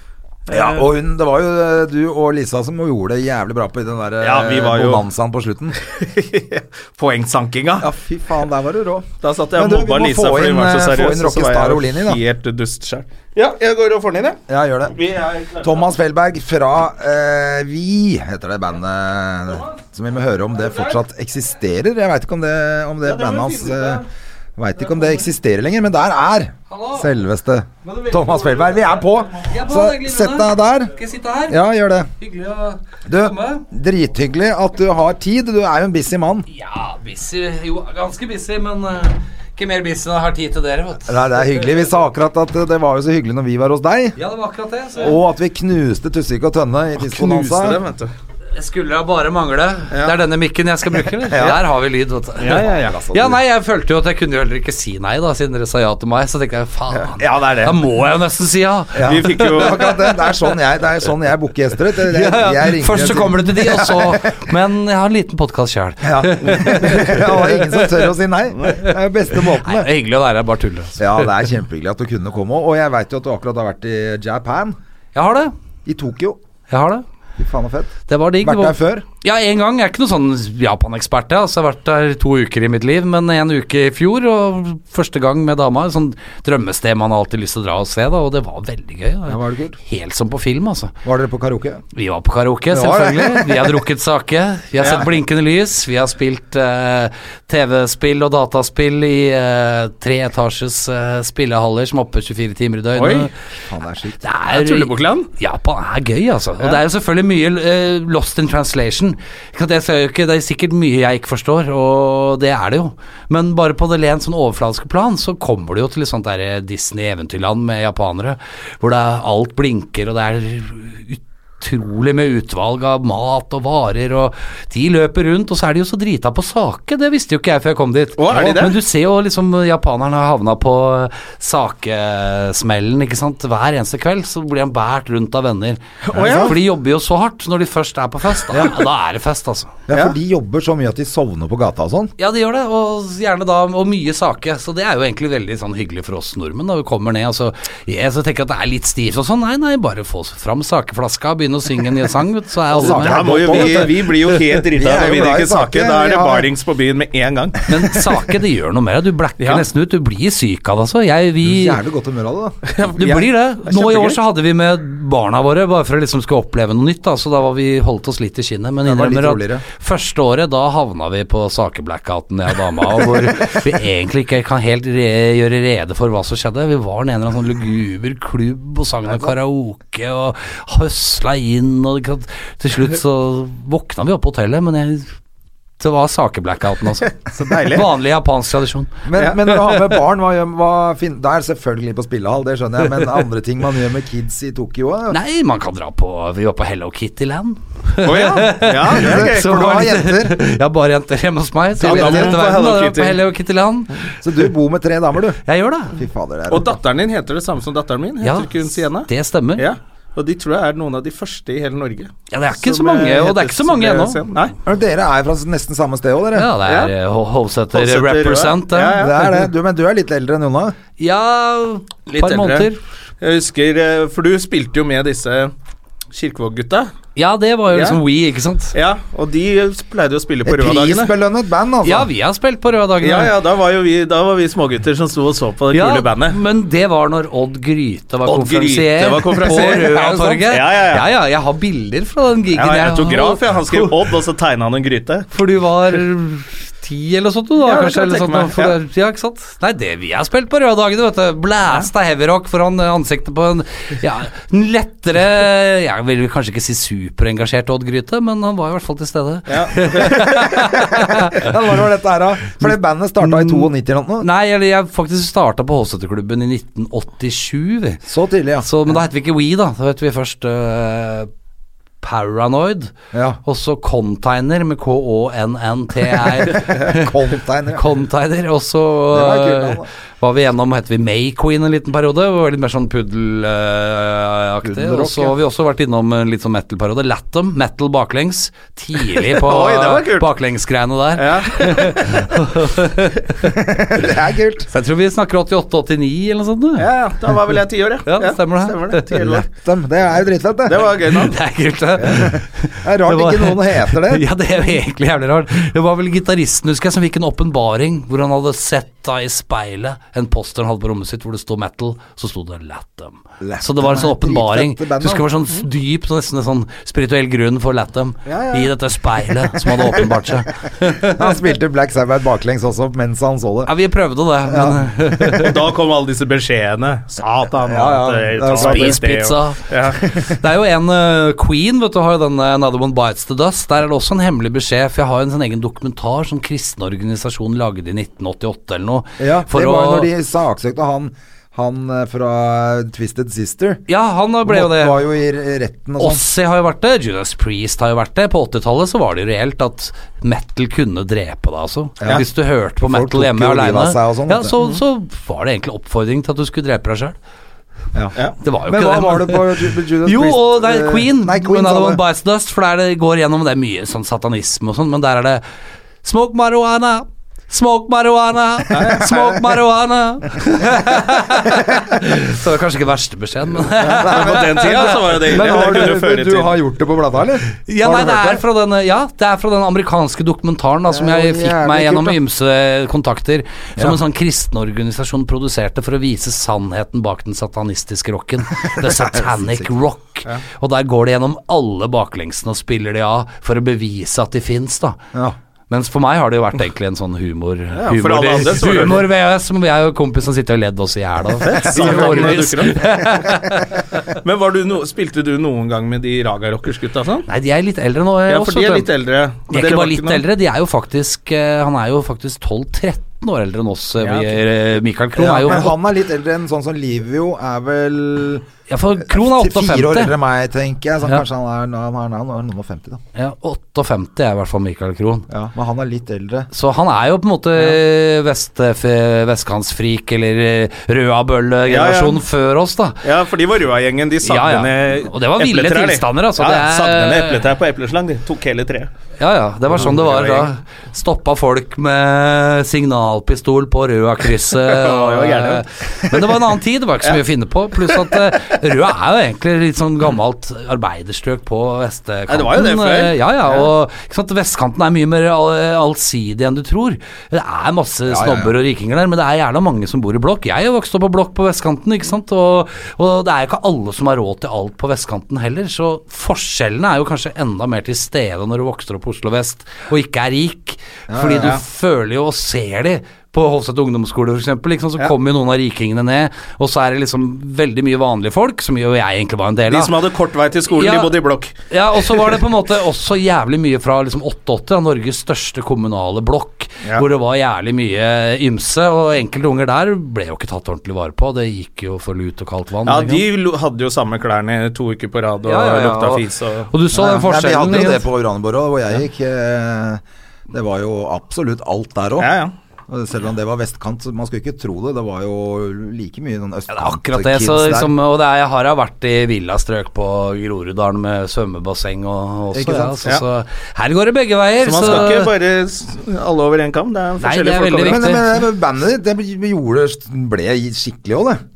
Eh, Ja, og hun, det var jo eh, du og Lisa som gjorde det jævlig bra på den der eh, Ja, vi var jo- bonanzaen på slutten. Poengsankinga. Ja, fy faen, der var du rå. Da satt jeg Men og du, mobba vi må Lisa få fordi hun inn, var så eh, få inn seriøs. og så var rockestar jeg Olini, da. Helt dust sjøl. Ja, jeg går og får den inn, jeg. Ja, gjør det. Vi er klare. Thomas Felberg fra eh, Vi, heter det bandet som vi må høre om det fortsatt eksisterer. Jeg veit ikke om det, om det Ja, bandet det må vi hans finne ut av. eh, Veit ikke om det eksisterer lenger, men der er selveste Thomas Felberg. Vi er på! Så sett deg der. Ja, gjør det. Hyggelig å Du, drithyggelig at du har tid. Du er jo en busy mann. Ja, busy. Jo, ganske busy, men eh, ikke mer busy enn jeg har tid til dere, vet du. Nei, det er hyggelig. Vi sa akkurat at eh, det var jo så hyggelig når vi var hos deg. Ja, det var akkurat det. Så Og at vi knuste Tussvik og Tønne i Knuste Tidsbonanza. dem, vet du. jeg skulle da bare mangle. Det er denne mikken jeg skal bruke, eller? Der har vi lyd, vet du. Ja, ja, ja. Ja, nei, jeg følte jo at jeg kunne jo heller ikke si nei, da, siden dere sa ja til meg. Så tenkte jeg faen, Ja, det er det. da må jeg jo nesten si ja. Vi fikk jo Akkurat det. Det er sånn jeg, det er sånn jeg booker gjester. vet du. Jeg, Ja, ja. jeg ringer Først så til- kommer det til de, og så Men jeg har en liten podkast sjøl. ja. ja, og det er ingen som tør å si nei. Det er jo beste måten. det. Hyggelig å være her, bare tuller. Altså. Ja, det er kjempehyggelig at du kunne komme òg. Og jeg veit jo at du akkurat har vært i Japan. Jeg har det. I Tokyo. Jeg har det. Fy faen så fett. Det var digg. Vært der før? Ja, en gang. Jeg er ikke noen sånn Japan-ekspert. Jeg. Altså, jeg har vært der to uker i mitt liv, men en uke i fjor, og første gang med dama. Et sånt drømmested man har alltid lyst til å dra og se, da, og det var veldig gøy. da. Ja, var det kult? Helt som på film, altså. Var dere på karaoke? Vi var på karaoke, Det var det. selvfølgelig. Vi har drukket sake. Vi har sett blinkende lys. Vi har spilt eh, TV-spill og dataspill i eh, treetasjes eh, spillehaller som er oppe 24 timer i døgnet. Oi. Faen, det er sykt. Det er Tullebukland. Japan er gøy, altså. Og det er jo selvfølgelig mye eh, lost in translation. Ikke sant, Jeg ser jo ikke, det er sikkert mye jeg ikke forstår, og det er det jo. Men bare på det rent sånn overfladiske plan, så kommer du jo til et sånt der eh, Disney-eventyrland med japanere, hvor det er alt blinker, og det er utrolig med utvalg av mat og varer, og de løper rundt, og så er de jo så drita på sake, det visste jo ikke jeg før jeg kom dit. Å, er de det? Men du ser jo liksom japanerne har havna på sakesmellen, ikke sant. Hver eneste kveld så blir han båret rundt av venner. ja. For de jobber jo så hardt når de først er på fest. Da, da er det fest, altså. Ja, for de jobber så mye at de sovner på gata og sånn. Ja, de gjør det, og gjerne da og mye sake. Så det er jo egentlig veldig sånn hyggelig for oss nordmenn. Da vi kommer ned og så, jeg, så tenker jeg at det er litt stivt og sånn. Nei, nei, bare få fram sakeflaska, begynne å synge en ny sang, vet du, så er alle sake med. Ja, må jo vi, vi blir jo helt drita Vi er når jo glad vi i drikker sake. sake, Da er det ja. barings på byen med en gang. Men sake, det gjør noe med deg. Du blacker Ja. nesten ut. Du blir syk av det, altså. Jeg, vi, Jævlig godt humør av det, da. Du Jeg- blir Det det. er Nå i år kjempegøy. så hadde vi med barna våre, bare for å liksom skulle oppleve noe nytt, da, så da var vi holdt oss litt i skinnet. Men Det var litt innrømmer at roligere. første året, da havna vi på sakeblackouten, jeg og dama, og hvor vi egentlig ikke kan helt re gjøre rede for hva som skjedde. Vi var i en eller annen sånn luguber klubb og sang noe karaoke og høsla inn, og ikke sant. til slutt så våkna vi opp på hotellet, men jeg det var sakeblackouten, altså. Så deilig. Vanlig japansk tradisjon. Men, men når du har med barn, hva gjør hva fin Det er selvfølgelig på spillehall, det skjønner jeg, men andre ting man gjør med kids i Tokyo òg? Nei, man kan dra på Vi var på Hello Kitty-land. Å ja. ja, det er gøy. Så du har jenter. Ja, bare jenter hjemme hos meg. Så Ja, jeg da må vet dette du på verden, Hello da. Kitty. På Hello Kitty Land. Så du bor med tre damer, du? Jeg gjør det. Fy fader, det er Og datteren din heter det samme som datteren min. Heter ikke hun Sienna? det stemmer. Ja. Ja. Og de tror jeg er noen av de første i hele Norge. det er ikke så som, mange, eh, og det er heter- ikke så mange som ble ennå. Sienna. Nei. Men Dere er fra nesten samme sted òg, dere. Ja, det er Ja. eh, Ho- Hovseter Hovseter, ja. represent. Ja, Ja, Det er det. Du, men du er litt eldre enn Jonna. ja. Litt par eldre. måneder. Jeg husker eh, For du spilte jo med disse Kirkevåg-gutta. Ja, det var Ja. jo liksom We, ikke sant? Ja, og de eh, pleide jo å spille på Et Rødadagene. prisbelønnet band, altså. Ja, vi har spilt på røde dager. Ja, ja, da var jo vi, da var vi smågutter som sto og så på det Ja, kule bandet. men det var når Odd Gryte var Odd konferansier Gryte var konferansier. Er på det sant? Røatorget. Ja, ja, ja. Jeg har bilder fra den Jeg gigen. har jeg- autograf, ja. Han skrev Odd, og så tegna han en gryte. For du var ti eller sånt, du Ja, da, det kan kanskje? jeg Eller tenke sånt, da, meg, for ja. det- ja, ikke sant? Nei, det vi har spilt på røde dagene, vet du. Blæsta heavyrock foran eh, ansiktet på en ja, en lettere Jeg vil kanskje ikke si superengasjert Odd Gryte, men han var i hvert fall til stede. Ja, Når var dette her, da? For det bandet starta i 92 eller noe. Mm. Nei, eller jeg faktisk starta på Håseterklubben i 1987, vi. Så tidlig, ja. Så, men da heter vi ikke We, da. Da heter vi først eh, Paranoid. ja. Og så Container med K-O-N-N-T-R. Container. ja. Container. Og så Det var et kult altså. navn, da. eh, var vi gjennom het vi Mayqueen en liten periode. Vi var litt mer sånn puddelaktig. Puddelrock, og så ja. har vi også vært innom en litt sånn metal-periode. Latham, metal baklengs. Tidlig på Oi, det var kult. baklengsgreiene der. Ja. Det er kult. Så jeg tror vi snakker 88-89 eller noe sånt. du. ja, ja, da var vel jeg ti år, ja. Ja, det stemmer det. Stemmer det. 10 år. Dem, Det er jo dritfett, Det det. var gøy navn. Det er kult, det. Det er rart det var- ikke noen heter det. Ja, det er jo egentlig jævlig rart. Det var vel gitaristen, husker jeg, som fikk en åpenbaring hvor han hadde sett da i speilet en poster han hadde på rommet sitt hvor det sto metal, så sto det Latham. Latham Så det var en sånn er et åpenbaring. dritfette band, Du skal være sånn dyp, så nesten en sånn spirituell grunn for Latham Ja, ja, ja. i dette speilet som hadde åpenbart seg. Han spilte Black Sabbath baklengs også mens han så det. Ja, vi prøvde det, men Og da kom alle disse beskjedene. Satan. Ja, ja. at, eh, Det er ta det, spis det, pizza. og- Ja. Det er jo en eh, Queen, vet du, har jo denne Another One Bites The Dust. Der er det også en hemmelig beskjed, for jeg har jo en sånn egen dokumentar som kristen organisasjon lagde i 1988 eller noe. Ja, for det var jo å- når de saksøkte han, han eh, fra Twisted Sister. Ja, han ble jo det. Var jo i retten og sånn. Ossie har jo vært det, Judas Priest har jo vært det. På 80-tallet så var det jo reelt at metal kunne drepe deg, altså. Ja. Hvis du hørte på Folk tok metal hjemme jo livet aleine, av seg og sånn, ja, vet du. så, så var det egentlig oppfordring til at du skulle drepe deg sjøl. Ja. Det var jo Men ikke hva det. var det på Ju- Judas jo, Priest? og det er eh, Queen. Nei, Queen men det sa var det. Bites Dust, for det, er det går gjennom Det er mye sånn satanisme og sånn, men der er det Smoke marijuana. Smoke marijuana, smoke marijuana. så det var kanskje ikke verste beskjeden, men Men På den tida så var jo det ille. Men det har kunne jo føre du, du til- har gjort det på plata, eller? Ja, Har nei, du det hørt er fra den, ja, det er fra den amerikanske dokumentaren da, som Det er jeg jo fikk jævlig meg gjennom kult, da. ymse eh, kontakter. Som en sånn kristen organisasjon produserte for å vise sannheten bak den satanistiske rocken. The Satanic Rock. Og der går de gjennom alle baklengsene og spiller de av for å bevise at de fins, da. Ja. Mens for meg har det jo vært egentlig en sånn humor ja, for alle andre så var det- Humor-VHS, som jeg og kompisen sitter og ledd oss i hjel av. Satan, I når det årevis. dukker opp. Men var du no, spilte du noen gang med de Raga Rockers-gutta sånn? Nei, de er litt eldre nå. eh, Ja, for også, de er vet litt du. eldre. Men De er dere ikke var bare litt noe- eldre, de er jo faktisk eh, Han er jo faktisk 12-13 år eldre enn oss. eh, Ja, vi, eh, Michael Krohn Ja, er jo men han er litt eldre enn sånn som Livio er vel ja, for Krohn er fire år eldre 58. enn meg, tenker jeg. Så Ja. kanskje han er, han er, han er noen og femti, da. Ja, 58 er i hvert fall Michael Krohn. Ja, men han er litt eldre. Så han er jo på en måte eh, vest, f- vestkantsfrik eller eh, Ja, ja. rødabølle-generasjonen før oss, da. Ja, for de var Røa-gjengen. De sagde Ja, ja. ned Og det var ville epletrær, de. tilstander, altså, Ja, det er- Sagde ned epletrær på epleslang. De tok hele treet. Ja ja, det var sånn det var da. Røa-gjeng. Stoppa folk med signalpistol på Røa-krysset. det var og, gærent. eh, Men det var en annen tid, det var ikke så mye å finne på. Pluss at eh, Røa er jo egentlig litt sånn gammelt arbeiderstrøk på vestkanten. Nei, det var jo det før. Eh, Ja ja, og ikke sant, vestkanten er mye mer all- allsidig enn du tror. Det er masse snobber og rikinger der, men det er gjerne mange som bor i blokk. Jeg er jo vokst opp på blokk på vestkanten, ikke sant. Og, og det er jo ikke alle som har råd til alt på vestkanten heller, så forskjellene er jo kanskje enda mer til stede når du vokser opp på Oslo vest og ikke er rik, fordi ja, ja. du føler jo og ser de. På Hovset ungdomsskole, f.eks., liksom, så kommer jo noen av rikingene ned, og så er det liksom veldig mye vanlige folk, som jo jeg egentlig var en del av. De som hadde kort vei til skolen, Ja. de bodde i blokk. Ja, og så var det på en måte også jævlig mye fra liksom 88, da, Norges største kommunale blokk, hvor det var jævlig mye ymse, og enkelte unger der ble jo ikke tatt ordentlig vare på. Det gikk jo for lut og kaldt vann. Ja, ikke de sant? lo- hadde jo samme klærne to uker på rad og Ja, ja, ja, lukta og- fis og Og du så Nei, den vi forskjellen. hadde jo ikke det sant? på Uranienborg òg, hvor jeg gikk. eh, Det var jo absolutt alt der òg. Ja, ja. Selv om det var vestkant, så man skulle ikke tro det. Det var jo like mye noen Ja, det er akkurat det. Så, der. liksom, og det er, jeg har jo vært i villastrøk på Groruddalen med svømmebasseng og og også, Ikke ja, sant? så, så her går det begge veier. Så man skal ikke bare s- alle over én kam. Det er det forskjellige er folk veldig over men, riktig. men, men bandet ditt det gjorde, ble skikkelig òg, det.